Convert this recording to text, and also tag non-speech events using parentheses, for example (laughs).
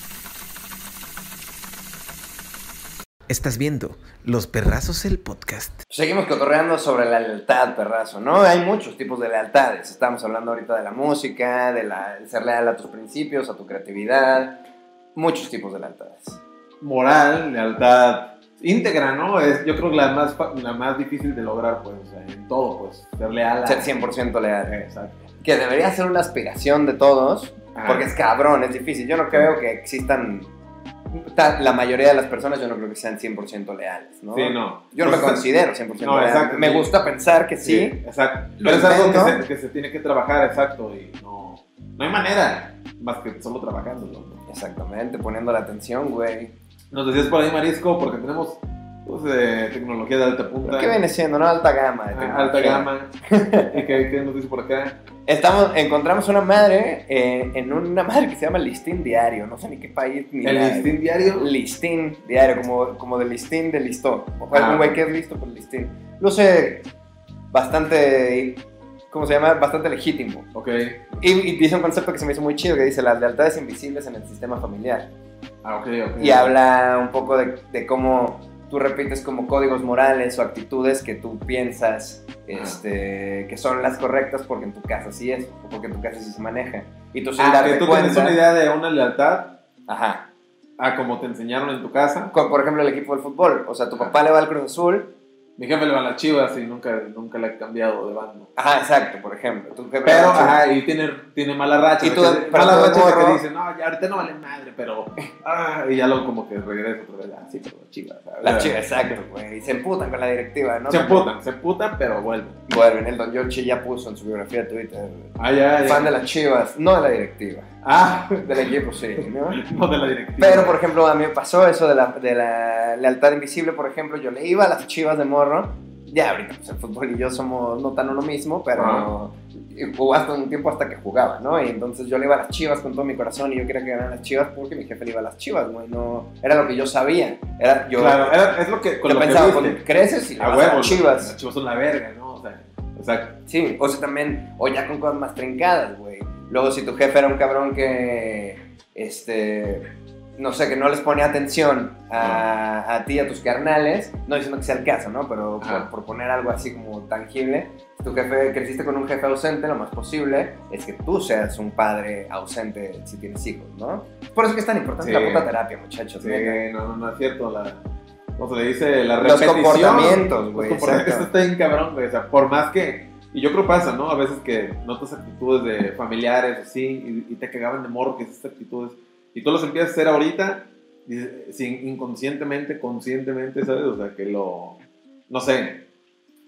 Estás viendo Los Perrazos el podcast. Seguimos cotorreando sobre la lealtad, perrazo, ¿no? Hay muchos tipos de lealtades. Estamos hablando ahorita de la música, de la, el ser leal a tus principios, a tu creatividad. Muchos tipos de lealtades. moral, lealtad íntegra, ¿no? Es, yo creo que la más, fa- la más difícil de lograr, pues, o sea, en todo, pues, ser leal. a- Ser 100% leal. Exacto. Que debería ser una aspiración de todos, Ajá. Ah, porque es cabrón, es difícil. Yo no creo que existan... ta- La mayoría de las personas yo no creo que sean 100% leales, ¿no? Sí, no. Yo no me Pues, considero 100% No, leal. exacto, me sí. gusta pensar que sí, exacto. Lo Pero es algo que intento. se, que se tiene que trabajar, exacto, y no, no hay manera más que solo trabajándolo. ¿no? Exactamente, poniendo la atención, güey. Nos decías por ahí, Marisco, porque tenemos pues, eh, tecnología de alta punta. ¿Pero ¿Qué viene siendo, no? Alta gama. de Ah, tecnología. Alta (laughs) gama. ¿Y qué, qué nos dice por acá? Estamos, encontramos una madre eh, en una madre que se llama Listín Diario. No sé ni qué país ni El nada. listín diario. Listín Diario, como, como de listín de listón. O sea, Ah. un güey que es listo, pues listín. Luce bastante, ¿cómo se llama? Bastante legítimo. Ok. Y, y dice un concepto que se me hizo muy chido, que dice las lealtades invisibles en el sistema familiar. Ah, ok, ok. y habla un poco de, de cómo tú repites como códigos morales o actitudes que tú piensas este, que son las correctas porque en tu casa sí es, o porque en tu casa sí se maneja. Y tú sin Ah, que darte tú tienes cuenta... una idea de una lealtad Ajá. a como te enseñaron en tu casa. Con, por ejemplo, el equipo del fútbol. O sea, tu papá le va al Cruz Azul. Mi jefe le va a las chivas y nunca, nunca le ha cambiado de bando. Ajá, exacto, por ejemplo. Tú que- Pero, ajá, y tiene, tiene mala racha. Y de tú- que- pero mala tú de racha de que morro- dice, no, ya ahorita no vale madre, pero. ah", y ya luego como que regresa otra vez. Ah, sí, pero las chivas. ¿sabes? La chica, exacto, güey. Y se emputan con la directiva, ¿no? Se emputan, se emputan, pero vuelven. Vuelven. El Don Giorgi ya puso en su biografía de Twitter. Ah, ya, ya. Fan de las chivas, no de la directiva. (laughs) Ah, Del equipo, sí, (laughs) ¿no? no de la directiva. Pero, por ejemplo, a mí me pasó eso de la, de la lealtad invisible, por ejemplo, yo le iba a las chivas de morro, ya ahorita pues, el fútbol y yo somos no tan uno mismo, Ah. pero jugó hasta un tiempo hasta que jugaba, ¿no? Y entonces yo le iba a las chivas con todo mi corazón y yo quería que ganaran las chivas porque mi jefe le iba a las chivas, güey, no, era lo que yo sabía, era yo... Claro, era- es lo que. Con yo lo pensaba, que con, viste. Ah, creces y le a vas huevo. a las chivas. Las chivas son la verga, ¿no? O sea, exacto. Sí, o sea, también, o ya con cosas más trincadas, güey. Luego, si tu jefe era un cabrón que, este, no sé, que no les ponía atención Ah. a, a ti y a tus carnales, no diciendo que sea el caso, ¿no? Pero por, Ajá. por poner algo así como tangible, si tu jefe, creciste con un jefe ausente, lo más posible es que tú seas un padre ausente si tienes hijos, ¿no? Por eso que es tan importante Sí. la puta terapia, muchachos. Sí, neta. no, no, no es cierto. La, ¿Cómo se le dice? La Los repetición. comportamientos, Los güey. comportamientos exacto. pues, está bien cabrón, güey. O sea, por más que. Y yo creo pasa, ¿no? A veces que notas actitudes de familiares así y, y te cagaban de morro que esas actitudes. Y tú los empiezas a hacer ahorita, y- sin, inconscientemente, conscientemente, ¿sabes? O sea, que lo. No sé.